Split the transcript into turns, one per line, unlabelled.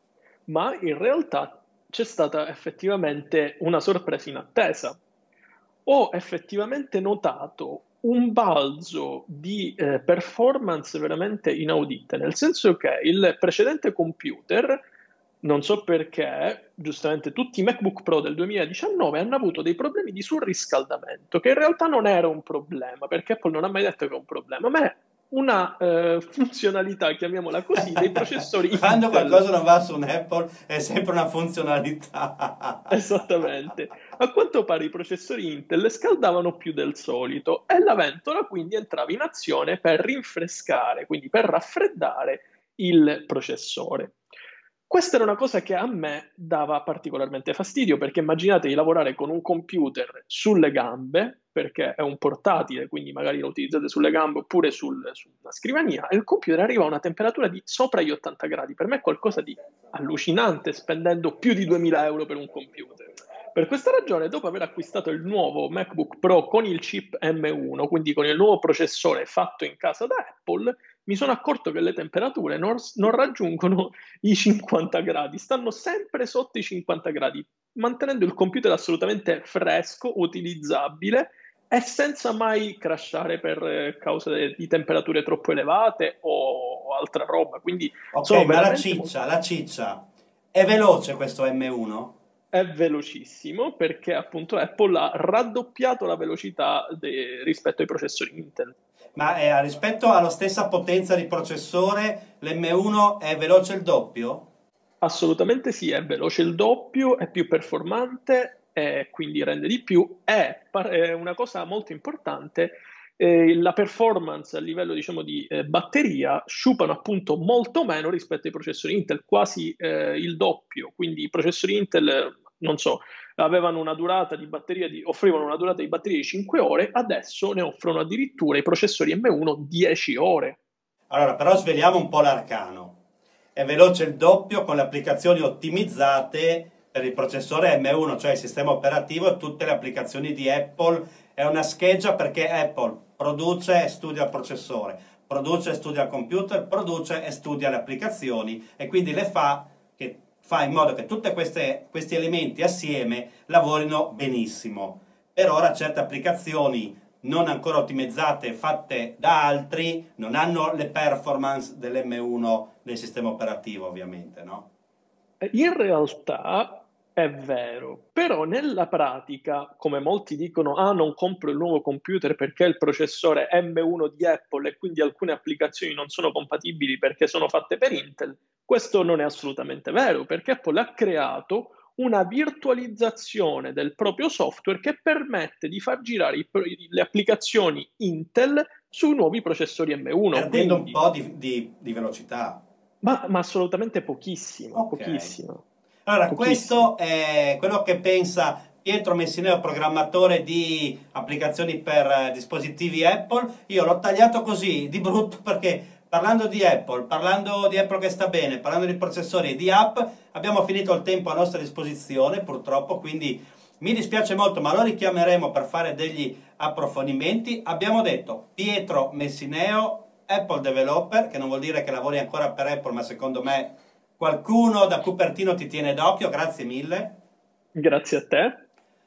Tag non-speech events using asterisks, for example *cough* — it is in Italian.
Ma in realtà c'è stata effettivamente una sorpresa inattesa. Ho effettivamente notato un balzo di eh, performance veramente inaudite, nel senso che il precedente computer, non so perché, giustamente tutti i MacBook Pro del 2019 hanno avuto dei problemi di surriscaldamento, che in realtà non era un problema, perché Apple non ha mai detto che è un problema, ma è una eh, *laughs* funzionalità, chiamiamola così, dei processori *laughs*
Quando Intel. qualcosa non va su un Apple è sempre una funzionalità. *laughs*
Esattamente. A quanto pare i processori Intel scaldavano più del solito e la ventola quindi entrava in azione per rinfrescare, quindi per raffreddare il processore. Questa era una cosa che a me dava particolarmente fastidio perché immaginate di lavorare con un computer sulle gambe, perché è un portatile, quindi magari lo utilizzate sulle gambe oppure sul, su una scrivania, e il computer arriva a una temperatura di sopra gli 80 gradi. Per me è qualcosa di allucinante spendendo più di 2000 euro per un computer. Per questa ragione, dopo aver acquistato il nuovo MacBook Pro con il chip M1, quindi con il nuovo processore fatto in casa da Apple, mi sono accorto che le temperature non, non raggiungono i 50 gradi, stanno sempre sotto i 50 gradi, mantenendo il computer assolutamente fresco, utilizzabile e senza mai crashare per eh, causa di temperature troppo elevate o altra roba. Quindi
ok, ma la ciccia, molto... la ciccia è veloce questo M1?
È velocissimo perché appunto Apple ha raddoppiato la velocità de... rispetto ai processori Intel.
Ma eh, rispetto alla stessa potenza di processore, l'M1 è veloce il doppio?
Assolutamente sì, è veloce il doppio, è più performante e quindi rende di più. È una cosa molto importante, eh, la performance a livello diciamo, di eh, batteria sciupano appunto molto meno rispetto ai processori Intel, quasi eh, il doppio. Quindi i processori Intel non so, avevano una durata di batteria di, offrivano una durata di batteria di 5 ore, adesso ne offrono addirittura i processori M1 10 ore.
Allora, però sveliamo un po' l'arcano. È veloce il doppio con le applicazioni ottimizzate per il processore M1, cioè il sistema operativo tutte le applicazioni di Apple. È una scheggia perché Apple produce e studia il processore, produce e studia il computer, produce e studia le applicazioni e quindi le fa fa in modo che tutti questi elementi assieme lavorino benissimo. Per ora certe applicazioni non ancora ottimizzate fatte da altri non hanno le performance dell'M1 del sistema operativo ovviamente, no?
In realtà è vero, però nella pratica, come molti dicono, ah non compro il nuovo computer perché il processore M1 di Apple e quindi alcune applicazioni non sono compatibili perché sono fatte per Intel, questo non è assolutamente vero, perché Apple ha creato una virtualizzazione del proprio software che permette di far girare i, le applicazioni Intel sui nuovi processori M1.
Perdendo quindi... un po' di, di, di velocità.
Ma, ma, assolutamente pochissimo, okay. pochissimo.
Allora, pochissimo. questo è quello che pensa Pietro Messineo, programmatore di applicazioni per eh, dispositivi Apple. Io l'ho tagliato così di brutto *laughs* perché parlando di Apple, parlando di Apple che sta bene, parlando di processori e di app, abbiamo finito il tempo a nostra disposizione purtroppo, quindi mi dispiace molto, ma lo richiameremo per fare degli approfondimenti. Abbiamo detto Pietro Messineo, Apple Developer, che non vuol dire che lavori ancora per Apple, ma secondo me qualcuno da Cupertino ti tiene d'occhio, grazie mille.
Grazie a te.